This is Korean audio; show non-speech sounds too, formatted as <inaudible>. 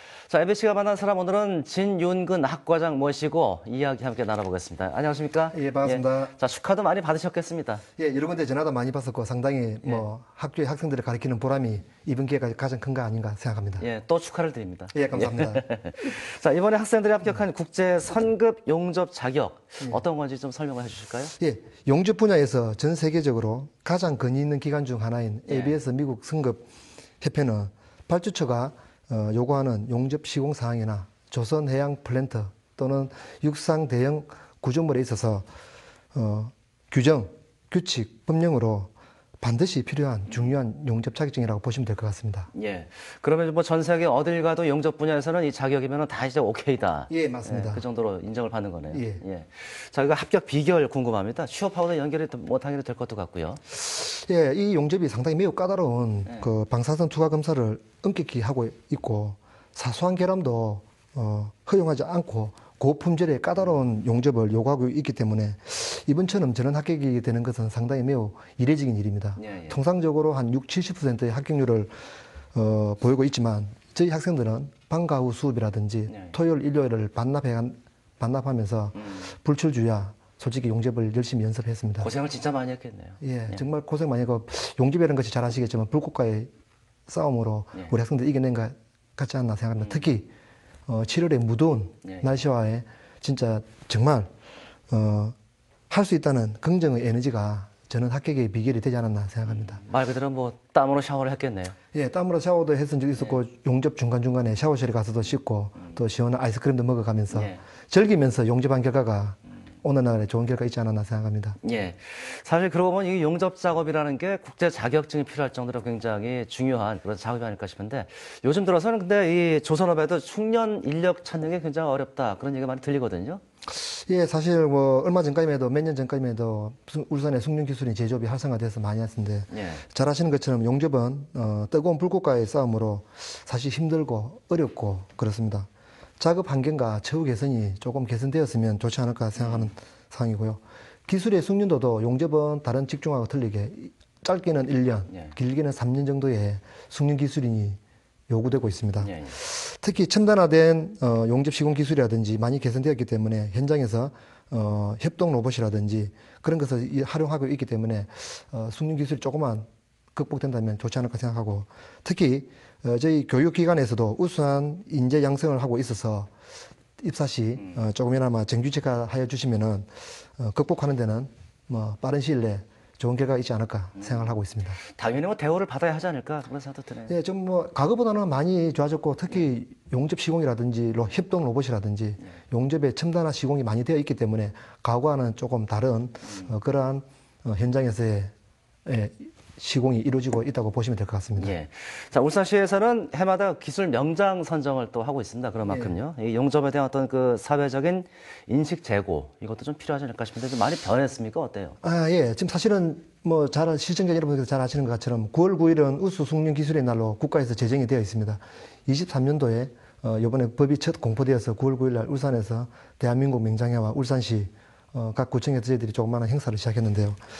자, MBC가 만난 사람 오늘은 진윤근 학과장 모시고 이야기 함께 나눠보겠습니다. 안녕하십니까? 예, 반갑습니다. 예, 자, 축하도 많이 받으셨겠습니다. 예, 여러 군데 전화도 많이 받았고 상당히 뭐 학교의 학생들을 가르치는 보람이 이번 기회가 가장 큰 거 아닌가 생각합니다. 예, 또 축하를 드립니다. 예, 감사합니다. <laughs> 자, 이번에 학생들이 합격한 국제 선급 용접 자격 어떤 건지 좀 설명을 해주실까요? 예, 용접 분야에서 전 세계적으로 가장 권위 있는 기관 중 하나인 예. ABS 미국 승급 협회는 발주처가 어, 요구하는 용접 시공 사항이나 조선 해양 플랜트 또는 육상 대형 구조물에 있어서 어, 규정, 규칙, 법령으로 반드시 필요한 중요한 용접 자격증이라고 보시면 될 것 같습니다. 예. 그러면 뭐 전 세계 어딜 가도 용접 분야에서는 이 자격이면 다 이제 오케이다. 예, 맞습니다. 예, 그 정도로 인정을 받는 거네요. 예. 자, 이거 합격 비결 궁금합니다. 취업하고도 연결이 뭐 당연히 될 것도 같고요. 예, 이 용접이 상당히 매우 까다로운 네. 그 방사선 투하 검사를 엄격히 하고 있고 사소한 결함도 어, 허용하지 않고 고품질의 까다로운 용접을 요구하고 있기 때문에 이번처럼 전원 합격이 되는 것은 상당히 매우 이례적인 일입니다. 예, 예. 통상적으로 한 6, 70%의 합격률을 어, 보이고 있지만 저희 학생들은 방과 후 수업이라든지 네. 토요일, 일요일을 반납해 반납하면서 음. 불출주야 솔직히 용접을 열심히 연습했습니다. 고생을 진짜 많이 했겠네요. 예, 정말 고생 많이 하고 용접이라는 것이 잘 아시겠지만 불꽃과의 싸움으로 예. 음. 우리 학생들 이겨낸 것 같지 않나 생각합니다. 특히 어, 7월의 무더운 예. 날씨와에 진짜 정말 어, 할 수 있다는 긍정의 에너지가 저는 합격의 비결이 되지 않았나 생각합니다. 말 그대로 뭐 땀으로 샤워를 했겠네요. 예, 땀으로 샤워도 했은 적이 있었고 네. 용접 중간 중간에 샤워실에 가서도 씻고 또 시원한 아이스크림도 먹어가면서 음. 예. 즐기면서 용접한 결과가 오늘날에 좋은 결과 있지 않았나 생각합니다. 예. 사실 그러고 보면 이 용접 작업이라는 게 국제 자격증이 필요할 정도로 굉장히 중요한 그런 작업이 아닐까 싶은데 요즘 들어서는 근데 이 조선업에도 숙련 인력 찾는 게 굉장히 어렵다 그런 얘기가 많이 들리거든요. 예, 사실 뭐 얼마 전까지만 해도 몇 년 전까지만 해도 수- 울산의 숙련 기술이 제조업이 활성화돼서 많이 했는데 예. 잘 아시는 것처럼 용접은 어, 뜨거운 불꽃과의 싸움으로 사실 힘들고 어렵고 그렇습니다. 작업 환경과 처우 개선이 조금 개선되었으면 좋지 않을까 생각하는 상황이고요. 기술의 숙련도도 용접은 다른 직종하고 틀리게 짧게는 1년, 예. 길게는 3년 정도의 숙련 기술이 요구되고 있습니다. 예. 예. 특히 첨단화된 어, 용접 시공 기술이라든지 많이 개선되었기 때문에 현장에서 어, 협동 로봇이라든지 그런 것을 이- 활용하고 있기 때문에 어, 숙련 기술이 조금만 극복된다면 좋지 않을까 생각하고 특히 어, 저희 교육기관에서도 우수한 인재 양성을 하고 있어서 입사 시 어, 조금이나마 정규직화 하여 주시면은 어, 극복하는 데는 뭐 빠른 시일 내에 좋은 결과가 있지 않을까 생각을 하고 있습니다. 당연히 뭐 대우를 받아야 하지 않을까 그런 생각도 드네요. 예, 좀 뭐 과거보다는 많이 좋아졌고 특히 용접 시공이라든지 로- 협동 로봇이라든지 용접의 첨단화 시공이 많이 되어 있기 때문에 과거와는 조금 다른 어, 그러한 어, 현장에서의 예, 시공이 이루어지고 있다고 보시면 될 것 같습니다. 예. 자, 울산시에서는 해마다 기술 명장 선정을 또 하고 있습니다. 그런 만큼요. 이 용접에 대한 어떤 그 사회적인 인식 제고 이것도 좀 필요하지 않을까 싶은데 좀 많이 변했습니까? 어때요? 아, 예. 지금 사실은 뭐 잘, 시청자 여러분께서 잘 아시는 것처럼 9월 9일은 우수 숙련 기술의 날로 국가에서 제정이 되어 있습니다. 23년도에 어, 이번에 법이 첫 공포되어서 9월 9일 날 울산에서 대한민국 명장회와 울산시 어, 각 구청에서 저희들이 조그마한 행사를 시작했는데요.